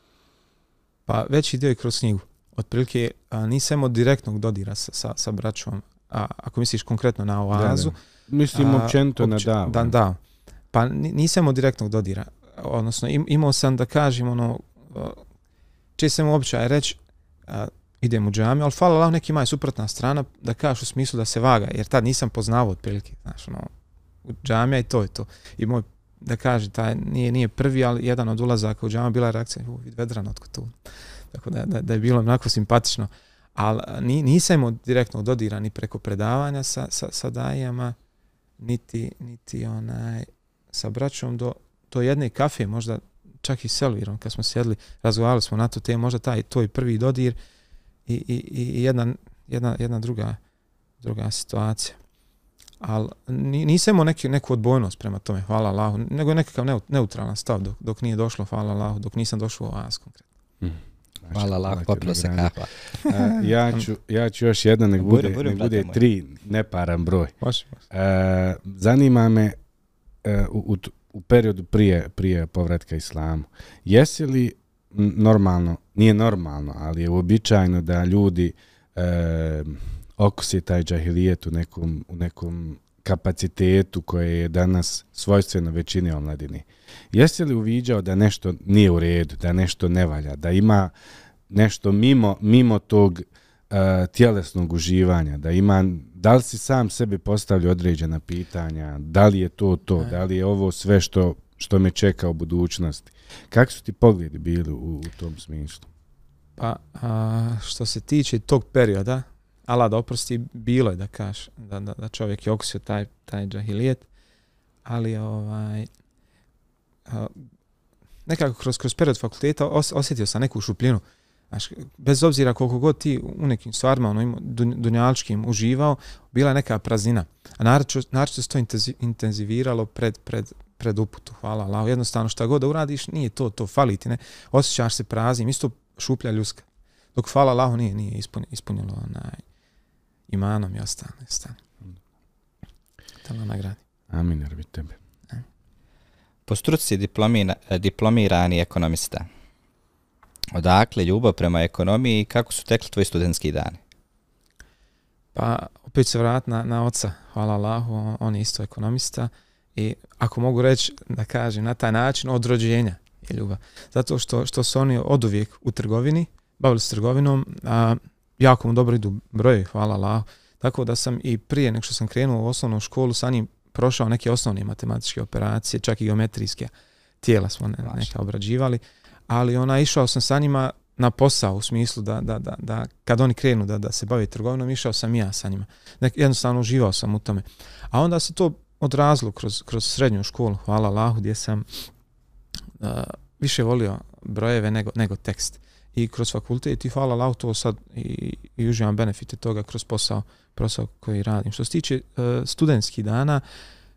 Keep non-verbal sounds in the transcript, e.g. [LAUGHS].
Pa veći dio je kroz knjigu. Otprilike a, nisam imao direktnog dodira sa, sa, sa braćom. A, ako misliš konkretno na oazu. Da, da. Mislim općenito na da. Da, da. Pa nisam imao direktnog dodira. Odnosno im, imao sam da kažem ono, če sam običaj reći idem u džamiju, ali hvala Allah neki maj suprotna strana da kažeš u smislu da se vaga, jer tad nisam poznavao otprilike, znaš, ono, u džamija i to je to. I moj, da kaže, taj nije, nije prvi, ali jedan od ulazaka u džamiju bila je reakcija, u, vedran otko tu. Tako da, da, da, je bilo onako simpatično. Ali ni, nisam imao direktno dodira ni preko predavanja sa, sa, sa dajama, niti, niti onaj, sa braćom do, do jedne kafe, možda čak i Selvirom, kad smo sjedli, razgovarali smo na to te, možda taj, to je prvi dodir, i, i, i jedna, jedna, jedna druga, druga situacija. Ali nisam imao neki, neku odbojnost prema tome, hvala Allahu, nego je nekakav neutralan stav dok, dok nije došlo, hvala Allahu, dok nisam došao u vas konkretno. Mm. Znači, hvala Allahu, popilo se kapa. ja, [LAUGHS] ću, ja ću još jedna, nek bude, nek bude tri, neparan broj. Može, može. Uh, zanima me uh, u, u periodu prije, prije povratka islamu, jesi li normalno, nije normalno, ali je uobičajno da ljudi e, okusi taj džahilijet u nekom, u nekom kapacitetu koje je danas svojstveno većini omladini. Jesi li uviđao da nešto nije u redu, da nešto ne valja, da ima nešto mimo, mimo tog e, tjelesnog uživanja, da ima, da li si sam sebi postavlja određena pitanja, da li je to to, da li je ovo sve što, što me čeka u budućnosti. Kako su ti pogledi bili u, u tom smislu? Pa, a, što se tiče tog perioda, Allah da oprosti, bilo je da kaš, da, da, da čovjek je okusio taj, taj džahilijet, ali ovaj, a, nekako kroz, kroz period fakulteta os, osjetio sam neku šupljinu. Znaš, bez obzira koliko god ti u nekim stvarima ono, ima, dunjaličkim uživao, bila je neka praznina. A naravno se to intenziviralo pred, pred, pred uputu. Hvala Allah. Jednostavno šta god da uradiš, nije to, to fali ti. Ne? Osjećaš se praznim, isto šuplja ljuska. Dok hvala Allahu nije, nije ispunilo, ispunilo onaj, imanom i ostalo. Da vam nagradi. Amin, jer bi tebe. Po struci diplomirani ekonomista. Odakle ljubav prema ekonomiji i kako su tekli tvoji studentski dani? Pa, opet se vrat na, na oca. Hvala Allahu, on je isto ekonomista. I ako mogu reći, da kažem, na taj način od rođenja je ljubav. Zato što, što su oni od uvijek u trgovini, bavili se trgovinom, a jako mu dobro idu broje, hvala Allah. Tako da sam i prije nek što sam krenuo u osnovnu školu sa njim prošao neke osnovne matematičke operacije, čak i geometrijske tijela smo ne, neka obrađivali, ali ona išao sam sa njima na posao u smislu da, da, da, da kad oni krenu da, da se bave trgovinom, išao sam ja sa njima. Nek, jednostavno uživao sam u tome. A onda se to odrazilo kroz, kroz srednju školu, hvala Allahu, gdje sam uh, više volio brojeve nego, nego tekst i kroz fakultet i hvala Allah to sad i, i uživam benefite toga kroz posao, posao koji radim. Što se tiče uh, studentskih dana,